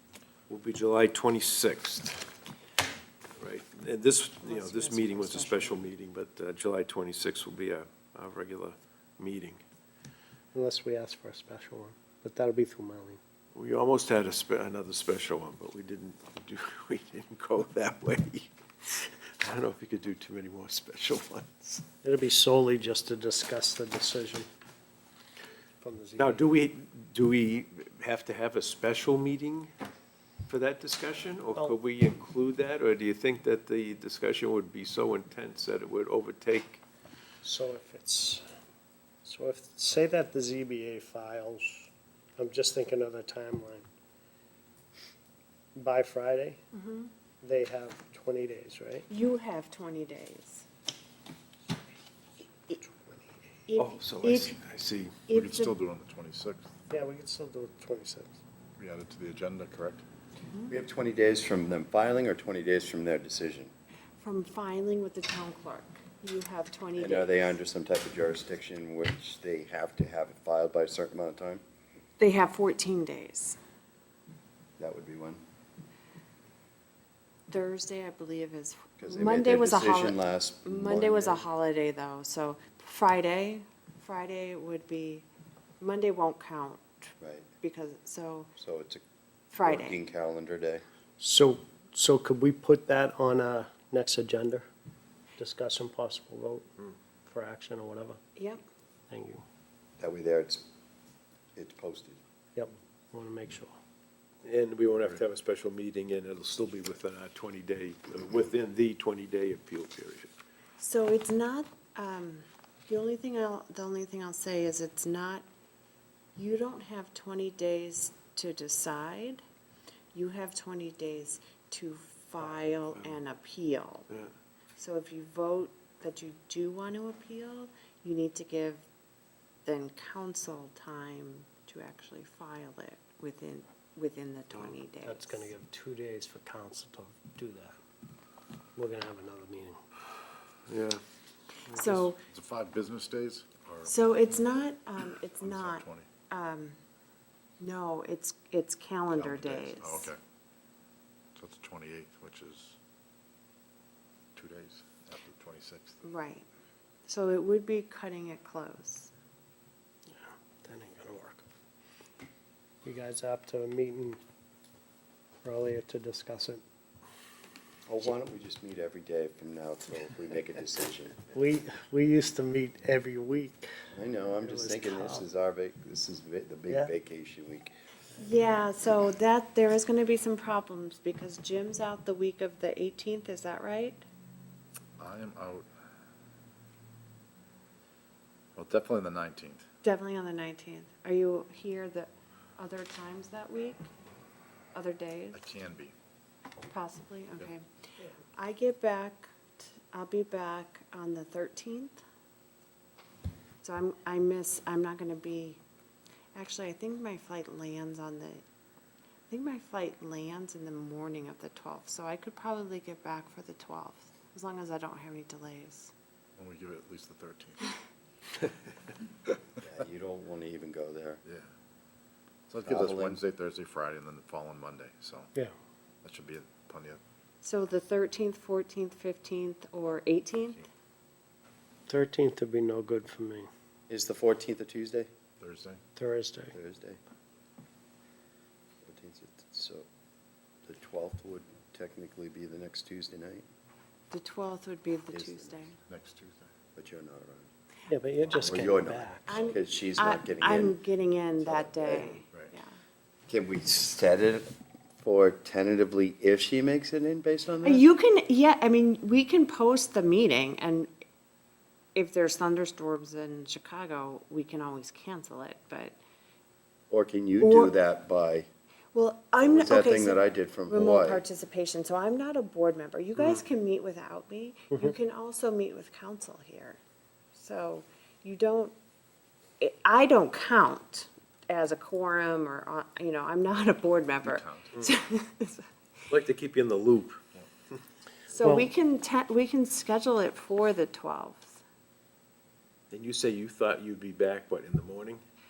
will be July 26th. Right, and this, you know, this meeting was a special meeting, but uh, July 26th will be our, our regular meeting. Unless we ask for a special one, but that'll be through Marlene. We almost had a, spe- another special one, but we didn't do, we didn't go that way. I don't know if we could do too many more special ones. It'll be solely just to discuss the decision from the Now, ZBA. do we, do we have to have a special meeting for that discussion? Or Well- could we include that? Or do you think that the discussion would be so intense that it would overtake? So if it's, so if, say that the ZBA files, I'm just thinking of the timeline. By Friday, they have twenty days, right? You have 20 days. Oh, If- Oh, so I if- see, I see. if We could the- still do it on the twenty-sixth. Yeah, we could still do twenty-six. We add it to the agenda, correct? We have 20 days from them filing or 20 days from their decision? From filing with the town clerk, you have 20 days. And are they under some type of jurisdiction which they have to have it filed by a certain amount of time? They have 14 days. That would be one. Thursday, I believe, is, 'Cause they made Monday their was a decision holiday. last Monday was a Monday. holiday, though, so Friday, Friday would be, Monday won't count Right, because, so so it's a Friday. working calendar day. So, so could we put that on our next agenda? Discussion possible vote for action or whatever? Yep, Thank you. That way there, it's, it's posted. Yep, want to make sure. And we won't have to have a special meeting and it'll still be within our twenty-day, uh, within the twenty-day appeal period. so it's not, um, the only thing I'll, the only thing I'll say is it's not, you don't have 20 days to decide. You have 20 days to file an appeal. Yeah. So if you vote that you do want to appeal, you need to give then council time to actually file it within, within the twenty days. Oh, That's going to give two days for council to do that. We're going to have another meeting. Yeah, So, Is it five business days or? so it's not, um, it's or is that not, 20? no, it's, it's calendar days. Oh, okay. So it's twenty-eighth, which is two days after the twenty-sixth. Right. So it would be cutting it close. That ain't going to work. You guys up to a meeting earlier to discuss it? Well, Oh, why don't we just meet every day from now till we make a decision? We, we used to meet every week. I know, I'm It was just thinking this tough. is our, vac- this is va- the big Yeah. vacation week. Yeah, Mm-hmm. so that, there is gonna be some problems because Jim's out the week of the eighteenth, is that right? I am out. Well, definitely the nineteenth. Definitely on the nineteenth. Are you here the other times that week? Other days, I can be. possibly? Okay. I get back, t- I'll be back on the thirteenth. So I'm, I miss, I'm not gonna be, actually, I think my flight lands on the, I think my flight lands in the morning of the twelfth, so I could probably get back for the twelfth, as long as I don't have any delays. When we give it at least the thirteenth, Yeah, You don't want to even go there. yeah. So that gives us Traveling. Wednesday, Thursday, Friday, and then the following Monday, so Yeah. that should be plenty of So the thirteenth, fourteenth, fifteenth, or eighteenth? Thirteenth would be no good for me, Is the 14th a Tuesday? Thursday. Thursday. Thursday. 14th, So the 12th would technically be the next Tuesday night, The twelfth would be the Is the Tuesday. Next Tuesday. but you're not around. Yeah, but you're just Well, you're getting not. back. I'm- Because she's I- not getting I'm in. getting in that day, Right. yeah. Can we set it for tentatively if she makes it in based on that? You can, yeah, I mean, we can post the meeting, and if there's thunderstorms in Chicago, we can always cancel it, but, Or can you Or- do that by, well, I'm. what's that okay, thing so- that I did from Remote Hawaii? participation, so I'm not a board member. You guys can meet without me. You can also meet with council here. So you don't, I- I don't count as a quorum or, on- you know, I'm not a board member. Mm. like to keep you in the loop. So we Well- can, te- we can schedule it for the 12th. And you say you thought you'd be back, what, in the morning?